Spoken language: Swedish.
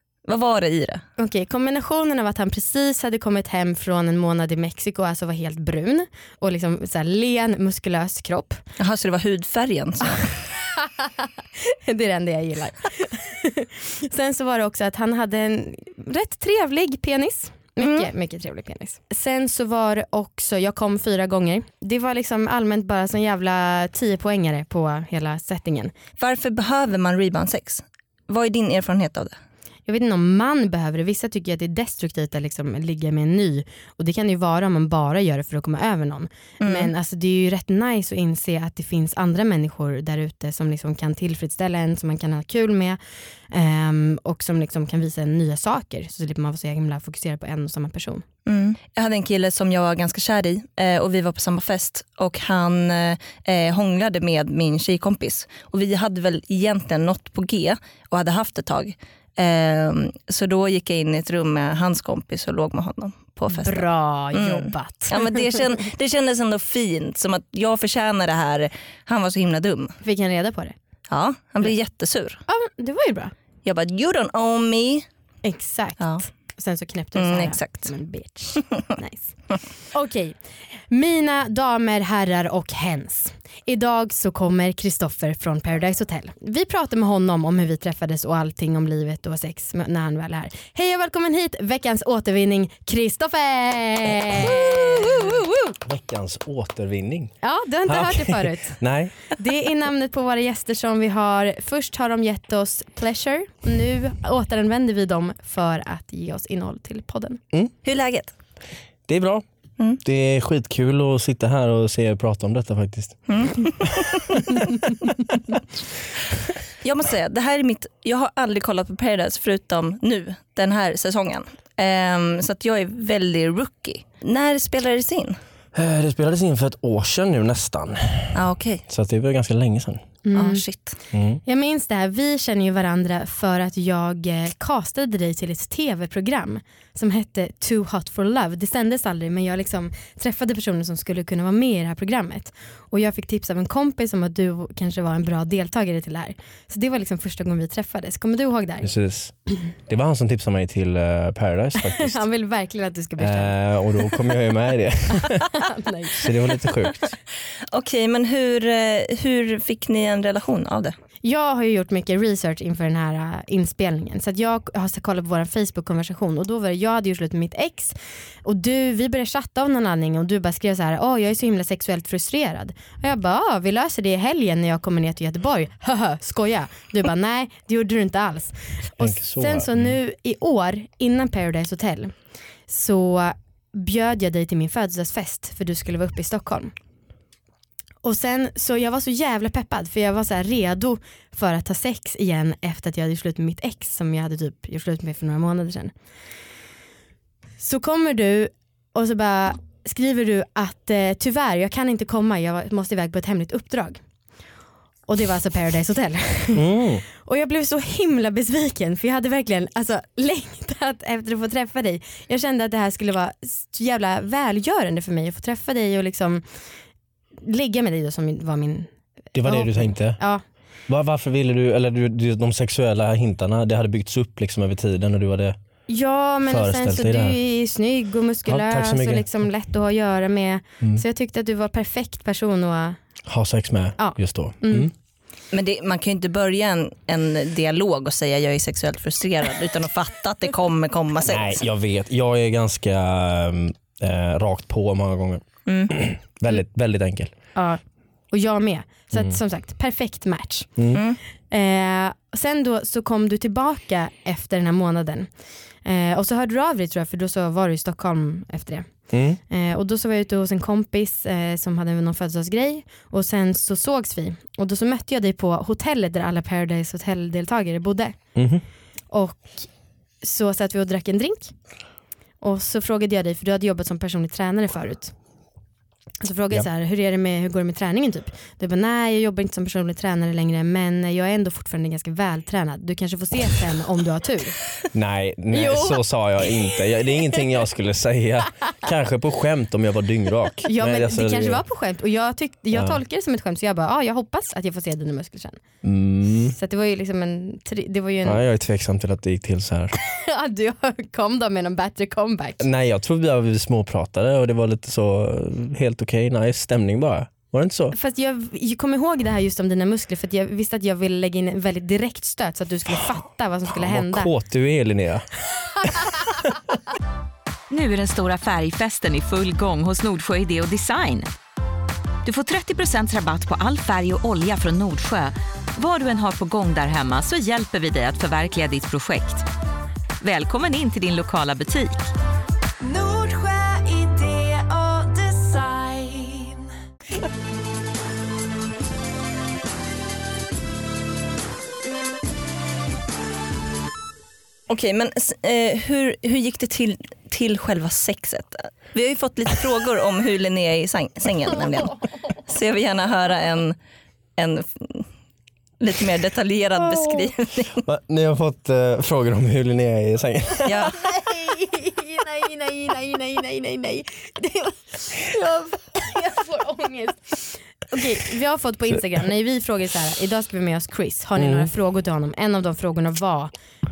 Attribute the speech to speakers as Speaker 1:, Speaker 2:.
Speaker 1: vad var det i det?
Speaker 2: Okej, kombinationen av att han precis hade kommit hem från en månad i Mexiko, alltså var helt brun och liksom så här len, muskulös kropp.
Speaker 1: Jaha, så det var hudfärgen? Så.
Speaker 2: Det är det enda jag gillar. Sen så var det också att han hade en rätt trevlig penis. Mycket, mycket trevlig penis. Sen så var det också, jag kom fyra gånger. Det var liksom allmänt bara som jävla 10 poängare på hela settingen.
Speaker 1: Varför behöver man rebound sex? Vad är din erfarenhet av det?
Speaker 2: Jag vet inte om man behöver det. Vissa tycker ju att det är destruktivt att liksom ligga med en ny. Och det kan det ju vara om man bara gör det för att komma över någon. Men alltså, det är ju rätt nice att inse att det finns andra människor där ute som liksom kan tillfredsställa en, som man kan ha kul med. ehm, och som liksom kan visa en nya saker. Så slipper man vara så himla fokuserad på en och samma person.
Speaker 1: Jag hade en kille som jag var ganska kär i eh, och vi var på samma fest och han eh, hånglade med min tjejkompis och vi hade väl egentligen något på G och hade haft ett tag. Eh, så då gick jag in i ett rum med hans kompis och låg med honom på festen.
Speaker 2: Bra jobbat.
Speaker 1: Ja, men det, känd, det kändes ändå fint, som att jag förtjänar det här. Han var så himla dum.
Speaker 2: Fick han reda på det?
Speaker 1: Ja, han blev jättesur.
Speaker 2: Ja, men det var ju bra.
Speaker 1: Jag bara, you don't own me.
Speaker 2: Exakt.
Speaker 1: Ja.
Speaker 2: Och sen så knäppte du
Speaker 1: Mm,
Speaker 2: Sara
Speaker 1: exakt.
Speaker 2: som en bitch. Nice. Okej, mina damer, herrar och hens. Idag så kommer Kristoffer från Paradise Hotel. Vi pratar med honom om hur vi träffades och allting om livet och sex när han väl är här. Hej och välkommen hit, veckans återvinning Kristoffer!
Speaker 3: Veckans återvinning.
Speaker 2: Ja, du har inte
Speaker 3: Ah,
Speaker 2: hört det
Speaker 3: okej.
Speaker 2: förut.
Speaker 3: Nej,
Speaker 2: Det är namnet på våra gäster som vi har. Först har de gett oss pleasure. Nu återanvänder vi dem för att ge oss innehåll till podden.
Speaker 1: Hur är läget?
Speaker 3: det är bra.
Speaker 2: Mm.
Speaker 3: Det är skitkul att sitta här och se er prata om detta faktiskt.
Speaker 1: Jag måste säga, det här är mitt, jag har aldrig kollat på Paradise förutom nu, den här säsongen. Ehm, så att jag är väldigt rookie. När spelades det in?
Speaker 3: Eh, Det spelades in för ett år sedan nu nästan,
Speaker 1: Ah, Okej,
Speaker 3: så att det var ganska länge sedan. Mm,
Speaker 1: ah, shit.
Speaker 2: Jag minns det här, vi känner ju varandra för att jag eh, castade dig till ett tv-program som hette Too Hot For Love. Det sändes aldrig men jag liksom träffade personer som skulle kunna vara med i det här programmet. Och jag fick tips av en kompis om att du kanske var en bra deltagare till det här. Så det var liksom första gången vi träffades. Kommer du ihåg det här?
Speaker 3: Precis. Det var han som tipsade mig till eh, Paradise faktiskt.
Speaker 2: Han vill verkligen att du ska bli känd.
Speaker 3: Eh, och då kom jag ju med i det,
Speaker 2: Nej.
Speaker 3: så det var lite sjukt.
Speaker 1: Okej, men hur, eh, hur fick ni en relation av det?
Speaker 2: Jag har ju gjort mycket research inför den här äh, inspelningen så att jag har kollat på vår Facebook-konversation och då var det jag hade gjort slut med mitt ex och du, vi började chatta av någon anledning och du bara skrev så här, åh jag är så himla sexuellt frustrerad. Och jag bara, "Ah, vi löser det i helgen när jag kommer ner till Göteborg, haha skoja. Du bara, nej det gjorde du inte alls. Och
Speaker 3: Tänker så. Mm.
Speaker 2: sen så nu i år innan Paradise Hotel så bjöd jag dig till min födelsedagsfest för du skulle vara uppe i Stockholm. Och sen så jag var så jävla peppad för jag var så här redo för att ha sex igen efter att jag hade gjort slut med mitt ex som jag hade typ gjort slut med för några månader sedan. Så kommer du och så bara skriver du att eh, tyvärr jag kan inte komma jag måste iväg på ett hemligt uppdrag. Och det var alltså Paradise Hotel.
Speaker 3: Mm.
Speaker 2: Och jag blev så himla besviken för jag hade verkligen alltså, längtat efter att få träffa dig. Jag kände att det här skulle vara så jävla välgörande för mig att få träffa dig och liksom ligga med dig då som var min,
Speaker 3: Det var det du
Speaker 2: Förhoppning.
Speaker 3: tänkte?
Speaker 2: ja
Speaker 3: Va- Varför ville du, eller du, du, de sexuella hintarna, det hade byggts upp liksom över tiden och du hade...
Speaker 2: Ja men och sen
Speaker 3: Föreställt
Speaker 2: så
Speaker 3: dig
Speaker 2: du
Speaker 3: det här.
Speaker 2: är snygg och
Speaker 3: Ja, tack
Speaker 2: muskulös
Speaker 3: så mycket.
Speaker 2: och liksom lätt att ha att göra med.
Speaker 3: Mm.
Speaker 2: Så jag tyckte att du var perfekt person att
Speaker 3: ha sex med
Speaker 2: Ja.
Speaker 3: just då.
Speaker 2: Mm.
Speaker 3: Mm.
Speaker 1: Men det, man kan ju inte börja en, en dialog och säga jag är sexuellt frustrerad utan att fatta att det kommer komma sex.
Speaker 3: Nej, jag vet. Jag är ganska ehm, eh, rakt på många gånger.
Speaker 1: Mm.
Speaker 3: väldigt, väldigt enkel.
Speaker 2: ja. och jag med. Så att, som sagt perfekt match.
Speaker 3: Mm.
Speaker 1: Mm.
Speaker 2: Eh, och sen då så kom du tillbaka efter den här månaden. Eh, och så hörde du av dig tror jag för då så var du i Stockholm efter det.
Speaker 3: Mm.
Speaker 2: Eh, och då så var jag ute hos en kompis eh, som hade någon födelsedagsgrej och sen så sågs vi och då så mötte jag dig på hotellet där alla Paradise Hotel-deltagare bodde.
Speaker 3: Mhm.
Speaker 2: Och så satt vi och drack en drink. Och så frågade jag dig, för du hade jobbat som personlig tränare förut. Så frågade jag
Speaker 3: Ja.
Speaker 2: så här, hur, är det med, hur går det med träningen typ? Du bara, nej jag jobbar inte som personlig tränare längre men jag är ändå fortfarande ganska vältränad. Du kanske får se sen om du har tur.
Speaker 3: Nej, nej
Speaker 2: Jo.
Speaker 3: så sa jag inte. Jag, det är ingenting jag skulle säga. Kanske på skämt om jag var dyngrak.
Speaker 2: Ja men
Speaker 3: alltså,
Speaker 2: det kanske var på skämt och jag, tyckte, jag
Speaker 3: Ja.
Speaker 2: tolkade det som ett skämt så jag bara, ja jag hoppas att jag får se dina muskler sen.
Speaker 3: Mm.
Speaker 2: Så att det var ju liksom en, tri- det var ju en,
Speaker 3: Ja, jag är tveksam till att det gick till så här.
Speaker 2: ja du kom då med någon bättre comeback.
Speaker 3: Nej, jag tror vi småpratade och det var lite så eh, helt okej, nice stämning bara. Var det inte så?
Speaker 2: Fast jag, jag kommer ihåg det här just om dina muskler för att jag visste att jag ville lägga in en väldigt direkt stöt så att du skulle fatta vad som skulle
Speaker 3: Vad
Speaker 2: hända.
Speaker 3: kåt du är Linnea.
Speaker 4: Nu är den stora färgfesten i full gång hos Nordsjö Idé och Design. Du får 30 rabatt på all färg och olja från Nordsjö. Vad du än har på gång där hemma så hjälper vi dig att förverkliga ditt projekt. Välkommen in till din lokala butik.
Speaker 5: Nordsjö idé och design.
Speaker 1: Okej, men s- eh, hur, hur gick det till, till själva sexet? Vi har ju fått lite frågor om hur Linnea är i säng, sängen nämligen. Så jag vill gärna höra en, en f- lite mer detaljerad beskrivning.
Speaker 3: Va? Ni har fått eh, frågor om hur Linnea är i sängen.
Speaker 1: Ja.
Speaker 2: Nej, nej, nej, nej, nej, nej, nej, nej. Det var- Jag, jag får ångest. Okej, vi har fått på Instagram, nej vi frågade så här, idag ska vi med oss Chris, har ni några frågor till honom? En av de frågorna var